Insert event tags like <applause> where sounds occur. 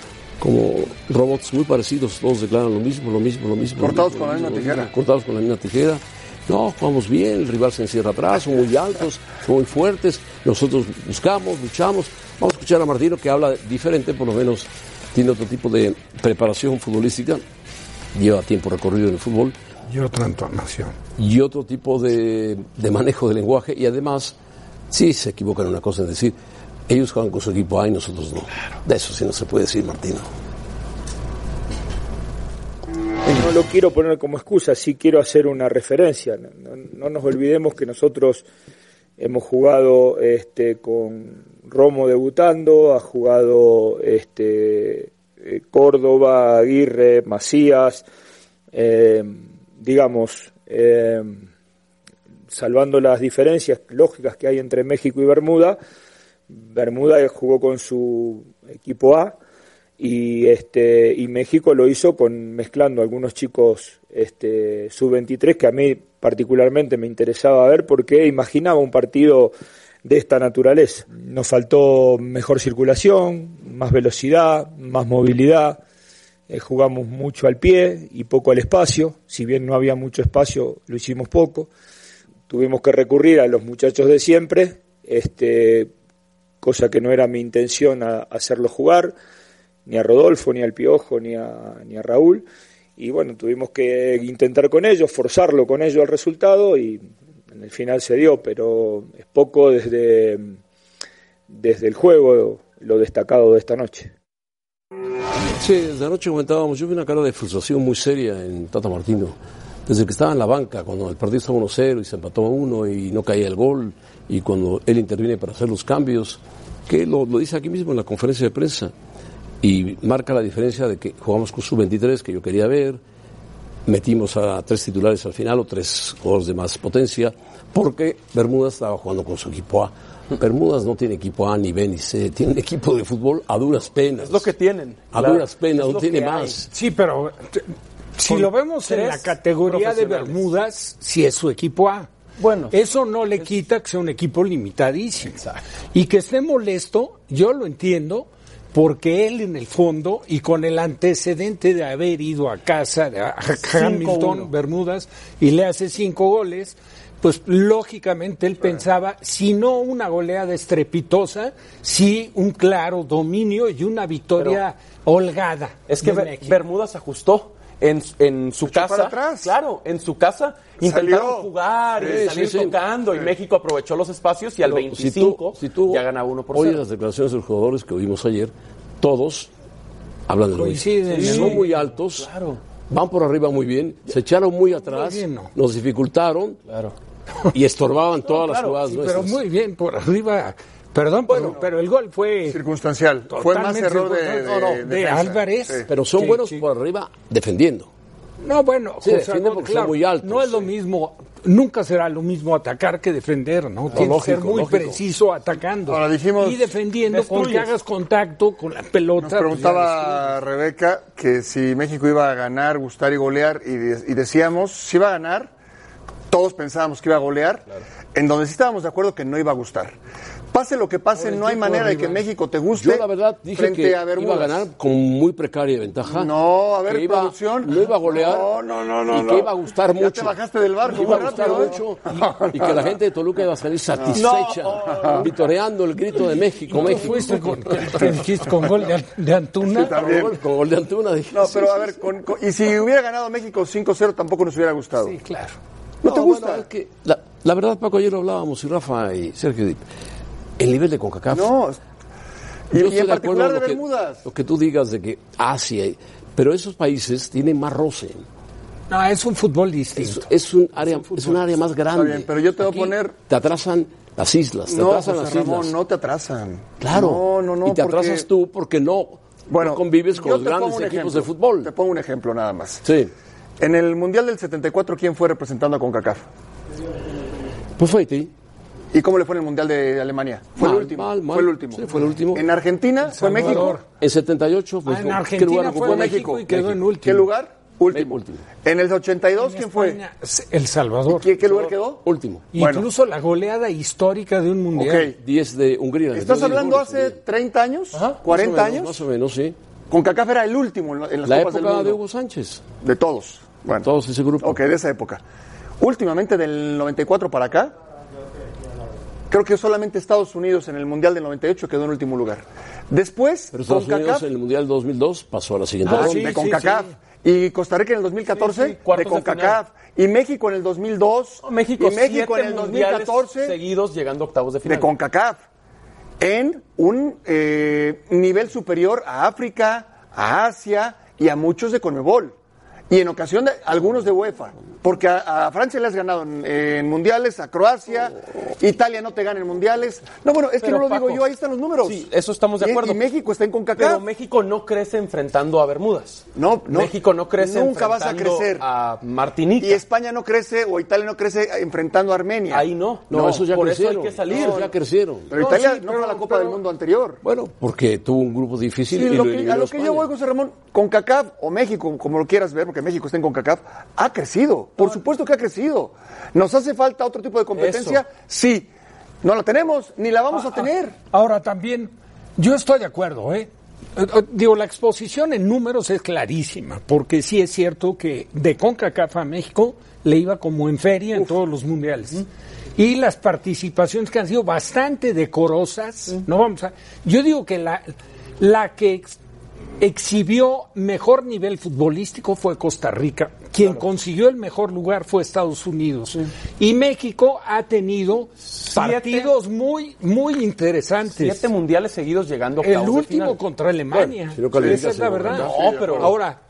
como robots muy parecidos. Todos declaran lo mismo, lo mismo, lo mismo. lo Cortados mismo, con la lo mismo, misma lo tijera. mismo, Cortados con la misma tijera. No, jugamos bien, el rival se encierra atrás, son muy altos, son muy fuertes. Nosotros buscamos, luchamos. Vamos a escuchar a Martino que habla diferente, por lo menos tiene otro tipo de preparación futbolística. Lleva tiempo recorrido en el fútbol Y otra entonación. y otro tipo de, de manejo de lenguaje. Y además, sí se equivocan en una cosa, es decir, ellos juegan con su equipo A y nosotros no. De eso sí no se puede decir, Martino. No lo quiero poner como excusa, sí quiero hacer una referencia. No, no- no nos olvidemos que nosotros hemos jugado este, con Romo debutando, ha jugado este, eh, Córdoba, Aguirre, Macías, eh, digamos, eh, salvando las diferencias lógicas que hay entre México y Bermuda. Bermuda jugó con su equipo A y este y México lo hizo con mezclando algunos chicos este sub 23 que a mí particularmente me interesaba ver porque imaginaba un partido de esta naturaleza. Nos faltó mejor circulación, más velocidad, más movilidad. Eh, jugamos mucho al pie y poco al espacio. Si bien no había mucho espacio, lo hicimos poco. Tuvimos que recurrir a los muchachos de siempre, este, cosa que no era mi intención a- hacerlos jugar ni a Rodolfo, ni al Piojo, ni a, ni a Raúl. Y bueno, tuvimos que intentar con ellos, forzarlo con ellos al resultado y en el final se dio, pero es poco desde, desde el juego lo destacado de esta noche. Sí, desde anoche comentábamos, yo vi una cara de frustración muy seria en Tata Martino. Desde que estaba en la banca, cuando el partido estaba 1-0 y se empató a 1 y no caía el gol, y cuando él interviene para hacer los cambios, que lo, lo dice aquí mismo en la conferencia de prensa, y marca la diferencia de que jugamos con sub-23, que yo quería ver, metimos a tres titulares al final o tres jugadores de más potencia, porque Bermudas estaba jugando con su equipo A. Bermudas no tiene equipo A ni B ni C, tiene un equipo de fútbol a duras penas. Es lo que tienen. A Claro. duras penas, Es no lo tiene que hay. más. Sí, pero te- si Con lo vemos en la tres categoría de profesionales. Bermudas, si es su equipo A. Bueno. Eso no le quita que sea un equipo limitadísimo. Y que esté molesto, yo lo entiendo, porque él en el fondo y con el antecedente de haber ido a casa de a- a Hamilton, Bermudas, y le hace cinco goles, pues lógicamente él pensaba, si no una goleada estrepitosa, sí un claro dominio y una victoria holgada. Es que de Ber- México. Bermudas ajustó en, en su casa. Claro, en su casa intentaron jugar Sí, y salir sí, sí. tocando y México aprovechó los espacios y al Pero 25 si tú ya gana uno por oyes cero. las declaraciones de los jugadores que oímos ayer, todos hablan de lo Coinciden, mismo. sí. Son muy altos, van por arriba muy bien, se echaron muy atrás, Muy bien, no. nos dificultaron y estorbaban todas las jugadas Sí, nuestras. pero muy bien por arriba. Perdón, pero, pero el gol fue Circunstancial. Fue más totalmente error de, circunstancial. No, no, de defensa. Álvarez. Sí. Pero son Sí, buenos sí. por arriba defendiendo. No, bueno, Sí, defiende no, porque son muy altos, No es lo sí. mismo, nunca será lo mismo atacar que defender, ¿no? Tienes que ser lógico, muy lógico. preciso atacando. Ahora dijimos- y defendiendo con que Destruyes. hagas contacto con la pelota. Nos pues, preguntaba Rebeca que si México iba a ganar, gustar y golear, y, de- y decíamos, si iba a ganar, todos pensábamos que iba a golear, en donde sí estábamos de acuerdo que no iba a gustar. Pase lo que pase, no hay manera de que México te guste ¿eh? Yo la verdad dije frente que a iba Bermudas. a ganar con muy precaria ventaja. No, a ver, que iba- producción. No iba a golear. No, no, no, no, Y no. que iba a gustar Ya mucho. te bajaste del barco, Que iba a muy gustar rápido, mucho. Y, y que la gente de Toluca iba a salir satisfecha, vitoreando el grito de México, ¿Cómo México. <laughs> fuiste con, te dijiste con gol de, de Antuna? Con gol, con gol de Antuna. dije, No, sí, pero sí, a ver, con- con- y si hubiera ganado México 5-0 tampoco nos hubiera gustado. Sí, claro. ¿No te gusta? bueno, es que la, la verdad, Paco, ayer lo hablábamos, y Rafa y Sergio, el nivel de CONCACAF. No. Y, Yo y estoy en de acuerdo particular de lo que- Bermudas. Lo que tú digas de que Asia, y- pero esos países tienen más roce. No, es un fútbol Es, distinto. es un área, es, un área más grande. bien, pero yo te voy a Aquí poner- Te atrasan las islas, te No, atrasan José las Ramón, islas. no te atrasan. claro. No, no, no. Y te porque- atrasas tú porque no, Bueno, no convives con yo los te pongo grandes un equipos de ejemplo. fútbol. Te pongo un ejemplo nada más. Sí. En el Mundial del 74, ¿quién fue representando a CONCACAF? Pues fue Haití. ¿Y cómo le fue en el Mundial de Alemania? Fue Mal, el último. mal, mal. Fue el último. Sí, fue el último. En Argentina fue México. En 78, Ah, pues, en ¿qué Argentina lugar fue ocupó México, y quedó en último. ¿Qué lugar? Último. Último. En el 82, En ¿quién fue? España, El Salvador. ¿Qué, qué lugar quedó? Último. Bueno. Incluso la goleada histórica de un mundial. Ok. 10 de Hungría. ¿Estás Entonces, hablando goles, hace Hungría. 30 años? Más o 40 menos, años. Más o menos, sí. CONCACAF era el último en la- en las La copas del época mundo. de Hugo Sánchez. De todos. Bueno. Todos ese grupo. Ok, de esa época. Últimamente, del 94 para acá, creo que solamente Estados Unidos en el Mundial del 98 quedó en último lugar. Después, Pero Estados CONCACAF, Ah, Unidos en el Ah, Mundial 2002 pasó a la siguiente de ronda. sí, sí, CONCACAF. sí. Y Costa Rica en el 2014, Sí, sí, cuartos de de CONCACAF. y México en el 2002. México, y México siete en el mundiales 2014, seguidos llegando a octavos de final. de CONCACAF. En un eh, nivel superior a África, a Asia y a muchos de Conmebol. Y en ocasión de algunos de UEFA. Porque a, a Francia le has ganado en, en mundiales, a Croacia, Italia no te gana en mundiales. No, bueno, es que Pero, no lo digo Paco, yo, ahí están los números. sí, eso estamos de Y- acuerdo. Y, México está en Pero CONCACAF. México no crece enfrentando a Bermudas. No, no. México no crece Nunca vas a enfrentando crecer. a Martinica. Y España no crece o Italia no crece enfrentando a Armenia. Ahí no. No, esos ya por crecieron. eso hay que salir. Esos ya crecieron. Pero No, Italia sí, no pero- fue a la Copa pero- del Mundo anterior. Bueno, porque tuvo un grupo difícil Sí, y lo lo que- eliminó a lo que España. yo voy, José Ramón, con CACAF o México, como lo quieras ver, porque México está en CONCACAF, ha crecido. Por supuesto que ha crecido. ¿Nos hace falta otro tipo de competencia? Eso. Sí. No la tenemos, ni la vamos a tener. Ah, Ahora también, yo estoy de acuerdo, ¿eh? Eh, eh, Digo, la exposición en números es clarísima, porque sí es cierto que de CONCACAF a México le iba como en feria en todos los mundiales. Y las participaciones que han sido bastante decorosas, no vamos a... Yo digo que la, la que ex- exhibió mejor nivel futbolístico fue Costa Rica. Quien consiguió el mejor lugar fue Estados Unidos. Y México ha tenido partidos muy, muy interesantes. Siete mundiales seguidos llegando a El octavos de último final. contra Alemania. si no calificas, Esa es la seguro, verdad. ¿no? No, pero ahora